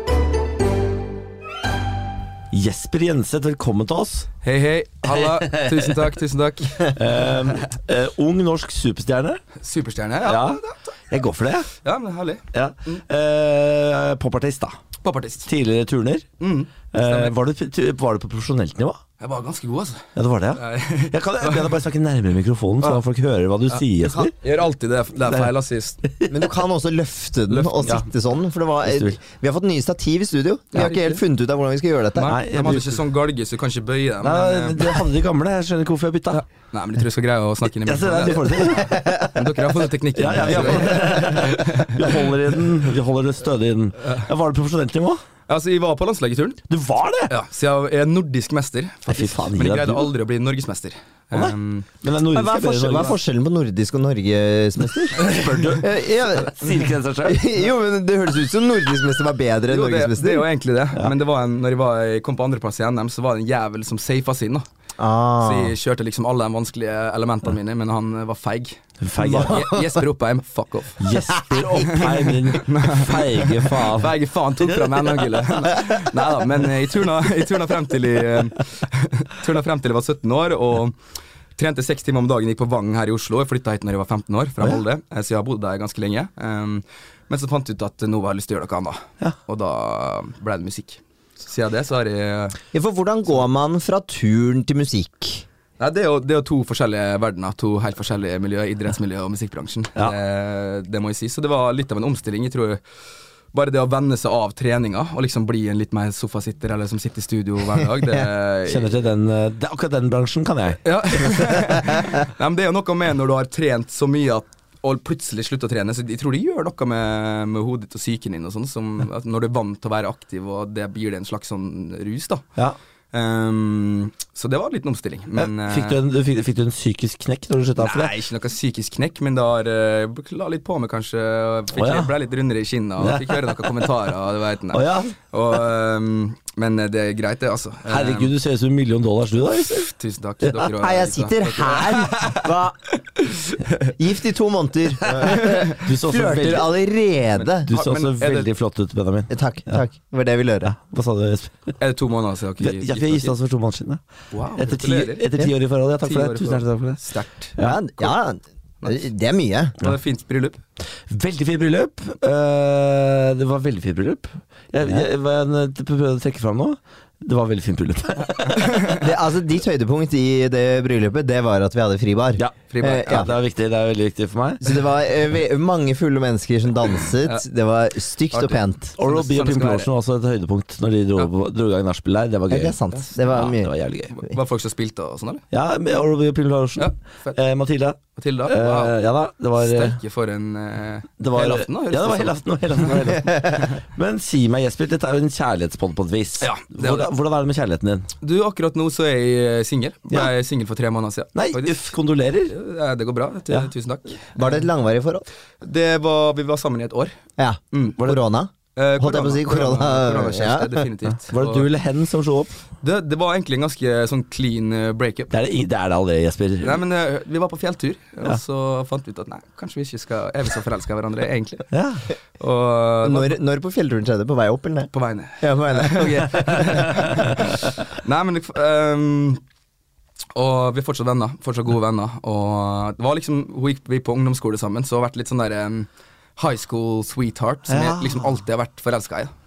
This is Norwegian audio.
Jesper Jenseth, velkommen til oss. Hei, hei. Halla. Tusen takk, tusen takk. Eh, eh, ung norsk superstjerne. Superstjerne. Ja, Ja, jeg går for det. ja men herlig. Ja. Eh, Popartist, da. Popartist. Tidligere turner. Mm. Eh, var, du, var du på profesjonelt nivå? Jeg var ganske god, altså. Ja, det var det, ja. Jeg- Jeg kan jeg kan bare snakke nærmere mikrofonen, så folk hører hva du sier, Jesper. Jeg gjør alltid det, det er feil altså. assist. Men du kan også løfte den og ja. sitte sånn. For det var, Hvis du vil. vi har fått nye stativ i studio. Vi Ja, har ikke helt riktig. funnet ut av hvordan vi skal gjøre dette. Nei, jeg de hadde brukte- ikke sånn galge, så du kan ikke bøye dem. Nei, Men, eh, det hadde de gamle, jeg skjønner ikke hvorfor jeg bytta. ja. Nei, men jeg tror jeg skal greie å snakke inn i Jeg ser det, du mikrofonen. får det til. Men dere har fått teknikken. Ja, ja, vi, har fått det. vi holder i den, vi holder det stødig i den. Ja, var det profesjonelt nivå? Altså, jeg var på landslageturen, Du var det! ja, så jeg er nordisk mester. Fy Faktisk. faen, Men jeg Ida, greide du- aldri å bli norgesmester. Å, nei. Um, Men det er nordisk Hva er, forskjell, hva er forskjellen på nordisk og norgesmester? Spør du? Eh, ja, Sier ikke den seg selv? jo, men det høres ut som nordisk mester var bedre enn jo, det, det er norgesmester. jo egentlig det, men det var en, når jeg var, jeg kom på andreplass i NM, så var det en jævel som safa sin. da Så Ah. jeg kjørte liksom alle de vanskelige elementene mine, men han eh, var feig. Feig, ja. Je- Jesper Oppheim, fuck off. Jesper Oppheim, din feige faen. Feig faen tok fra meg NM-gullet. Nei da, men eh, jeg turna, jeg turna frem til jeg, turna frem til jeg var 17 år, og trente seks timer om dagen, gikk på Vang her i Oslo. Jeg flytta hit når jeg var 15 år, fra Molde, eh, så jeg har bodd der ganske lenge. Um, men så fant jeg ut at nå har jeg lyst til å gjøre noe annet, og da ble det musikk. Så siden det så har jeg Ja, for hvordan går man fra turn til musikk? Nei, det er, jo, det er jo to forskjellige verdener. To helt forskjellige miljø. Idrettsmiljø og musikkbransjen. Ja. Det, det må jeg si. Så det var litt av en omstilling. Jeg tror bare det å venne seg av treninga og liksom bli en litt mer sofasitter eller som sitter i studio hver dag, det Kjenner til den, eh, det, akkurat den bransjen kan jeg. ja. Nei, men det er jo noe med når du har trent så mye at og plutselig slutter å trene, så jeg tror det gjør noe med, med hodet ditt og psyken din og sånn, som at når du er vant til å være aktiv, og det gir deg en slags sånn rus, da. Ja. Eh, Ehm, så det var en liten omstilling, men eh, Fikk du en, du fikk, fikk du en psykisk knekk når du slutta for det? Nei, ikke noe psykisk knekk, men det har eh, la litt på meg, kanskje. og Fikk, Å, ja. Ble litt rundere i kinna og fikk høre noen kommentarer. og Du vet, nei. Å ja. og, ehm, men det er greit, det, altså. Ehm, Herregud, du ser ut som en million dollars du da. Jesper. Tusen takk. Dere var- Hei, jeg sitter her! Hva? Gift i to måneder. Du så også Flørter veldig, allerede. Eh, du så Men også er det- veldig flott ut, Benjamin. Takk, takk. Det var det vi ville høre. Hva sa du, Jesper? Er det to måneder siden Vi dere ja, vi har gifta oss for to måneder siden. ja. Wow, Etter ti, gratulerer. etter ti år i forhold. Ja, takk Ti for år det. i Tusen hjertelig takk for det. Sterkt. Ja, ja, det er mye. Det var et fint bryllup. Veldig fint bryllup. Eh, det var veldig fint bryllup. Jeg, jeg, jeg, prøvde å trekke fram noe. Det var veldig fint bryllup. Det, altså, Ditt høydepunkt i det bryllupet, det var at vi hadde fribar. Ja, Fribar. Eh, Ja, ja. det er viktig. Det er veldig viktig for meg. Så det var eh, ve- mange fulle mennesker som danset. Det var stygt og Artig. pent. Oral det- B sånn og det Pimp skal være. Lotion var også et høydepunkt når de dro, dro i gang nachspiel der. Det var Ja, gøy. det er sant. Det var Ja, det mye. var jævlig gøy. Var det folk som spilte og sånn, eller? Ja, med Oral B og Pimp Lotion. Ja, fett. Eh, Mathilde. Matilda? Eh, Wow. ja da, det var eh, Sterke for en eh, Det var, Hele aften, da, høres Ja, det det var som. hele aften, og hele aften, og hele aften. Men si meg, Jesper, dette er jo en kjærlighetspod på et vis. Ja, det er jo det. hvordan, hvordan er det med kjærligheten din? Du, akkurat nå så er jeg eh, singel. Ble Ja. singel for tre måneder siden. Nei, faktisk. uff, kondolerer. Ja, Det går bra. Tu- Ja. Tusen takk. Var det et langvarig forhold? Det var, Vi var sammen i et år. Ja. Mm. Korona? Eh, Holdt jeg på å si korona- korona- koronakjæreste, ja. definitivt. Var det du eller hen som slo opp? Det, det var egentlig en ganske sånn clean eh, breakup. Det er det, i- det, er det aldri, Jesper. Nei, men eh, vi var på fjelltur, og så fant vi ut at nei, kanskje vi ikke skal Er vi så forelska i hverandre, egentlig? Ja. Og eh, Når, når på fjellturen skjedde? På vei opp, eller ned? på vei ned. Ja, på vei ned. Nei, men ehm, Og vi er fortsatt venner. Fortsatt gode venner. Og det var liksom Hun gikk vi på ungdomsskole sammen, så hun har vært litt sånn der ehm, high school sweetheart, som Ja. jeg liksom alltid har vært forelska i. da.